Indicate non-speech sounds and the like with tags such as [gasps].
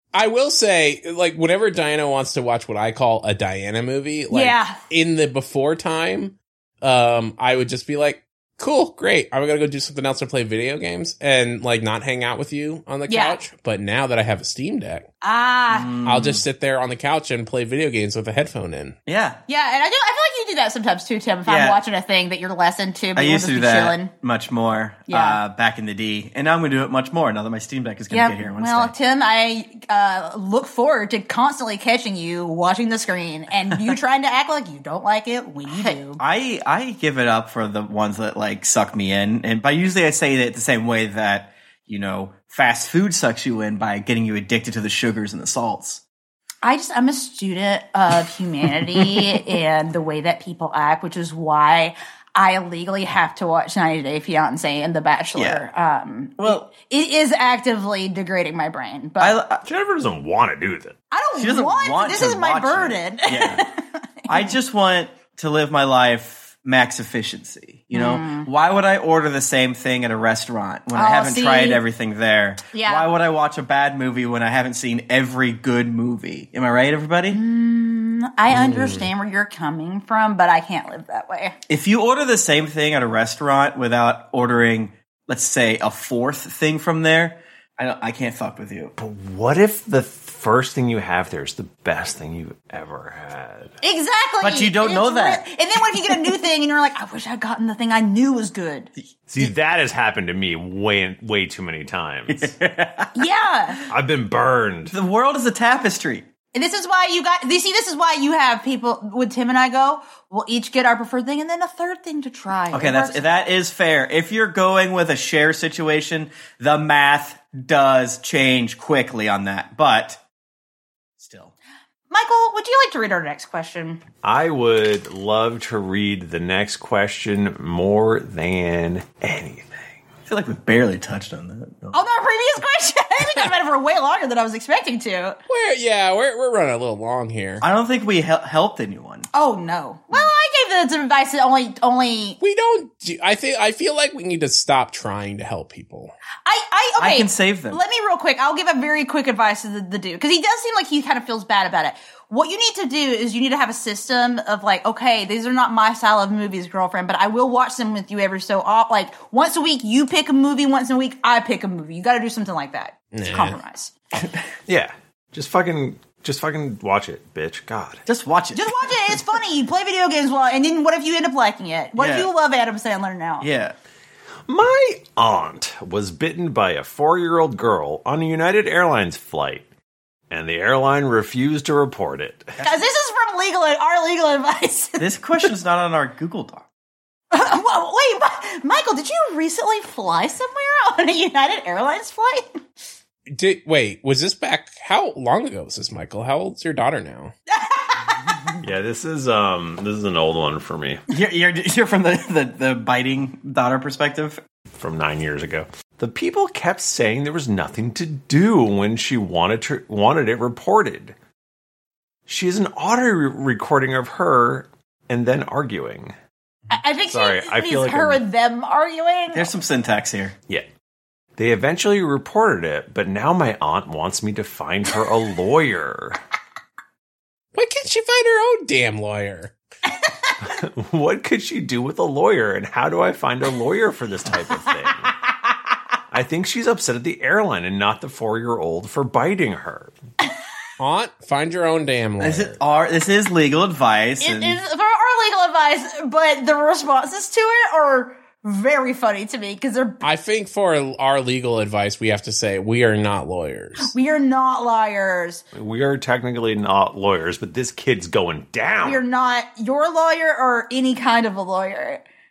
I will say, like, whenever Diana wants to watch what I call a Diana movie, like Yeah. in the before time, um, I would just be like, Cool, great. I'm gonna go do something else or play video games and like not hang out with you on the Yeah. couch. But now that I have a Steam Deck, ah, Mm. I'll just sit there on the couch and play video games with a headphone in. Yeah, yeah, and I do. I feel like you do that sometimes too, Tim. If I'm Yeah. watching a thing that you're less into, but I you'll just used to do be that chilling. much more Yeah. uh, back in the D, and now I'm going to do it much more now that my Steam Deck is going to get here. Yeah, One well, day. Tim, I uh, look forward to constantly catching you watching the screen and [laughs] you trying to act like you don't like it when you do. I I give it up for the ones that like suck me in, and by usually I say it the same way that you know fast food sucks you in by getting you addicted to the sugars and the salts. I just I'm a student of [laughs] humanity and the way that people act, which is why I legally have to watch 90 Day Fiance and The Bachelor. Um, Well, it is actively degrading my brain, but I, I, Jennifer doesn't want to do that. don't She doesn't want, want, this to is my watch it. burden. Yeah. I just want to live my life max efficiency. You know, why would I order the same thing at a restaurant when Mm. Oh, I haven't see. tried everything there? Yeah. Why would I watch a bad movie when I haven't seen every good movie? Am I Mm. right, [laughs] everybody? I Mm. understand where you're coming from, but I can't live that way. If you order the same thing at a restaurant without ordering, let's say, a fourth thing from there, I, don't, I can't fuck with you. But what if the first thing you have there is the best thing you've ever had? Exactly. But you don't And know it's that. real- and then when you get a new thing and you're like, I wish I'd gotten the thing I knew was good. See, that has happened to me way, way too many [laughs] times. Yeah. I've been burned. The world is a tapestry. And this is why you got, you see, this is why you have people, with Tim and I go, we'll each get our preferred thing and then a third thing to try. Okay, It that's works. that is fair. If you're going with a share situation, the math does change quickly on that. But still, Michael, would you like to read our next question? I would love to read the next question more than anything. I feel like we barely touched on that. No. Oh, my previous question. [laughs] I think I've read it for way longer than I was expecting to. We're yeah, we're we're running a little long here. I don't think we hel- helped anyone. Oh, no. Well, I gave the advice that only, only, we don't do I think I feel like we need to stop trying to help people. I, I, okay. I can save them. Let me real quick. I'll give a very quick advice to the, the dude because he does seem like he kind of feels bad about it. What you need to do is you need to have a system of like, okay, these are not my style of movies, girlfriend, but I will watch them with you every so often. Like once a week, you pick a movie. Once a week, I pick a movie. You got to do something like that. It's a compromise. Yeah. Just fucking, just fucking watch it, bitch. God. Just watch it. Just watch it. it. It's funny. You play video games while, and then what if you end up liking it? What if Yeah. you love Adam Sandler now? [laughs] Yeah. My aunt was bitten by a four year old girl on a United Airlines flight, and the airline refused to report it. Guys, this is from legal our legal advice. [laughs] This question's not on our Google Doc. Whoa, Wait, Mi- Michael, did you recently fly somewhere [laughs] on a United Airlines flight? Did wait? Was this back? How long ago was this, Michael? How old's your daughter now? Yeah, this is um this is an old one for me You're, you're, you're from the, the, the biting daughter perspective. from 9 years ago. The people kept saying there was nothing to do when she wanted to, wanted it reported. She has an audio re- recording of her and then arguing. I, I think Sorry, she I means feel like her I'm- and them arguing. There's some syntax here. Yeah. They eventually reported it, but now my aunt wants me to find her a lawyer. Why can't she find her own damn lawyer? what could she do with a lawyer and how do I find a lawyer for this type of thing? I think she's upset at the airline and not the 4-year-old for biting her. Aunt, find your own damn lawyer. This is our this is legal advice. it and is for our legal advice, but the responses to it are very funny to me because they're I think for our legal advice, we have to say we are [gasps] not lawyers. we are not liars. We are technically not lawyers, but this kid's going down. We are not your lawyer or any kind of a lawyer.